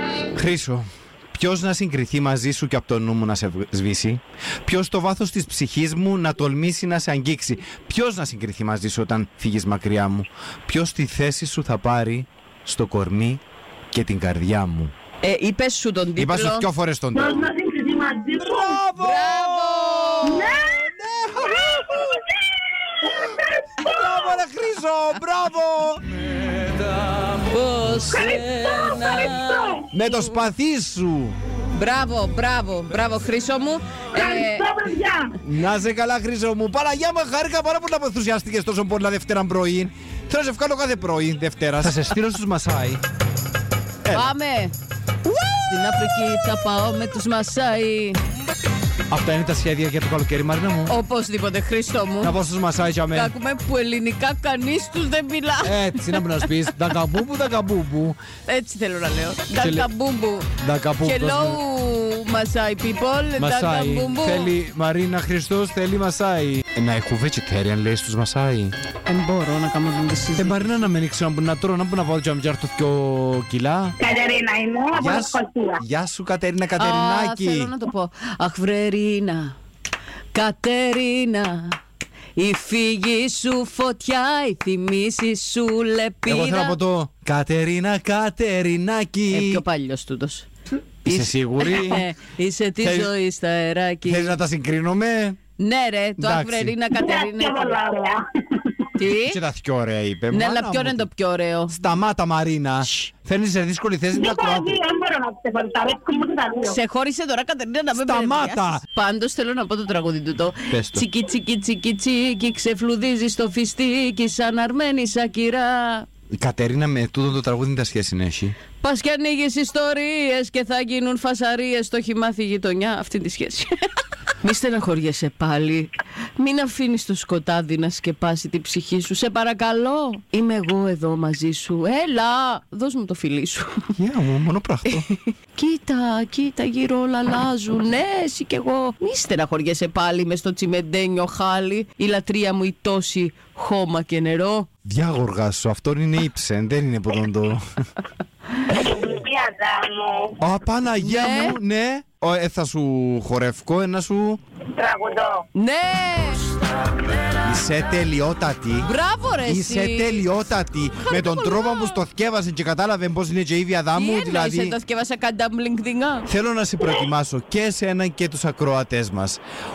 Χρήσο, ποιο να συγκριθεί μαζί σου και από το νου μου να σε σβήσει. Ποιο στο βάθο τη ψυχή μου να τολμήσει να σε αγγίξει. Ποιο να συγκριθεί μαζί σου όταν φύγει μακριά μου. Ποιο τη θέση σου θα πάρει στο κορμί και την καρδιά μου. Ε, είπε σου τον τίτλο. Είπα σου πιο φορέ τον Ποιος τίτλο. να συγκριθεί μαζί σου. Μπράβο! Ναι! Μπράβο, ρε Χρήσο! Μπράβο! Από Ευχαριστώ, σένα. ευχαριστώ. Με το σπαθί σου! Μπράβο, μπράβο, μπράβο, Χρήσο μου. Ε, Ευχαριστώ, παιδιά. Να σε καλά, Χρήσο μου. Παναγιά μου, χάρηκα πάρα πολύ που ενθουσιάστηκε τόσο πολλά Δευτέρα πρωί. Θέλω να σε βγάλω κάθε πρωί Δευτέρα. Θα σε στείλω στου Μασάι. πάμε. Στην Αφρική θα πάω με τους Μασάι. Αυτά είναι τα σχέδια για το καλοκαίρι, Μαρίνα μου. Οπωσδήποτε, Να Χρήστο μου. πω στους Μασάι για Τα μένα. ακούμε που ελληνικά κανείς τους δεν μιλά. Έτσι, να μου να πει. Ντακαμπούπου, ντακαμπούπου. Έτσι θέλω να λέω. Χελε- Ντακαμπούμπου. Ντακαμπούμπου, Hello, Masai people. Μασάι. Ντακαμπούμπου. Θέλει Μαρίνα Χριστό, θέλει Μασάι. Να έχω vegetarian, λέει στους Μασάι. Δεν μπορώ να κάνω την Ε, συζήτηση. Μαρίνα να μην ξέρω να μπορώ να τρώω, να μπορώ να βάλω τζαμ για πιο κιλά. Κατερίνα είμαι από Γεια τα σου, Σκοτία. γεια σου Κατερίνα Α, θέλω Κατερινάκη. να το πω. Αχ, Βρερίνα, Κατερίνα, η φύγη σου φωτιά, η θυμίση σου λεπίδα. Εγώ θέλω να πω το Κατερίνα Ε, Κατερινάκη. πιο παλιός τούτος. Είσαι σίγουρη. Ναι, είσαι τη Θέλεις- ζωή στα αεράκι. Θέλεις να τα συγκρίνουμε. Ναι, ρε, το Εντάξει. Αχβρερίνα, Ευχαριστώ, Κατερίνα. Ναι, πολλά ωραία. Και Τι. τα πιο ωραία είπε. Ναι, Μάνα αλλά ποιο μου. είναι το πιο ωραίο. Σταμάτα Μαρίνα. Φέρνεις σε δύσκολη θέση Και να τα το δύο, δεν μπορώ να ξεχωριστά. Αρέσκουν μου και τα δύο. Ξεχώρισε τώρα Κατερίνα να με Σταμάτα! Πάντω θέλω να πω το τραγούδι του το. Πες το. Τσίκι τσίκι τσίκι τσίκι ξεφλουδίζει στο φιστίκι σαν αρμένη σακυρά. Η Κατερίνα με τούτο το τραγούδι τα σχέση να έχει. Πα και ανοίγει ιστορίε και θα γίνουν φασαρίε στο χυμάθι γειτονιά. Αυτή τη σχέση. Μη στεναχωριέσαι πάλι. Μην αφήνει το σκοτάδι να σκεπάσει την ψυχή σου. Σε παρακαλώ. Είμαι εγώ εδώ μαζί σου. Έλα, δώσ' μου το φιλί σου. Γεια μου, μόνο πράγμα. Κοίτα, κοίτα, γύρω όλα αλλάζουν. Ναι, εσύ κι εγώ. Μη στεναχωριέσαι πάλι με στο τσιμεντένιο χάλι. Η λατρεία μου η τόση χώμα και νερό. Διάγοργα σου, αυτό είναι ύψεν, δεν είναι ποτόν Ναι. το. Πιάτα μου. Α, Παναγία Ναι. μου, ναι. Ω, ε, θα σου χορευκώ ένα σου. Τραγουδό. Ναι! Είσαι τελειότατη. Μπράβο, ρε, Είσαι εσύ. τελειότατη. Με τον πολλά. τρόπο που στο θκεύασε και κατάλαβε πώ είναι και η ίδια Τι δάμου, εννοείς, δηλαδή. τα θκεύασα καντάμπλινγκ δεινά. Θέλω να σε προετοιμάσω και εσένα και τους ακροατές μας.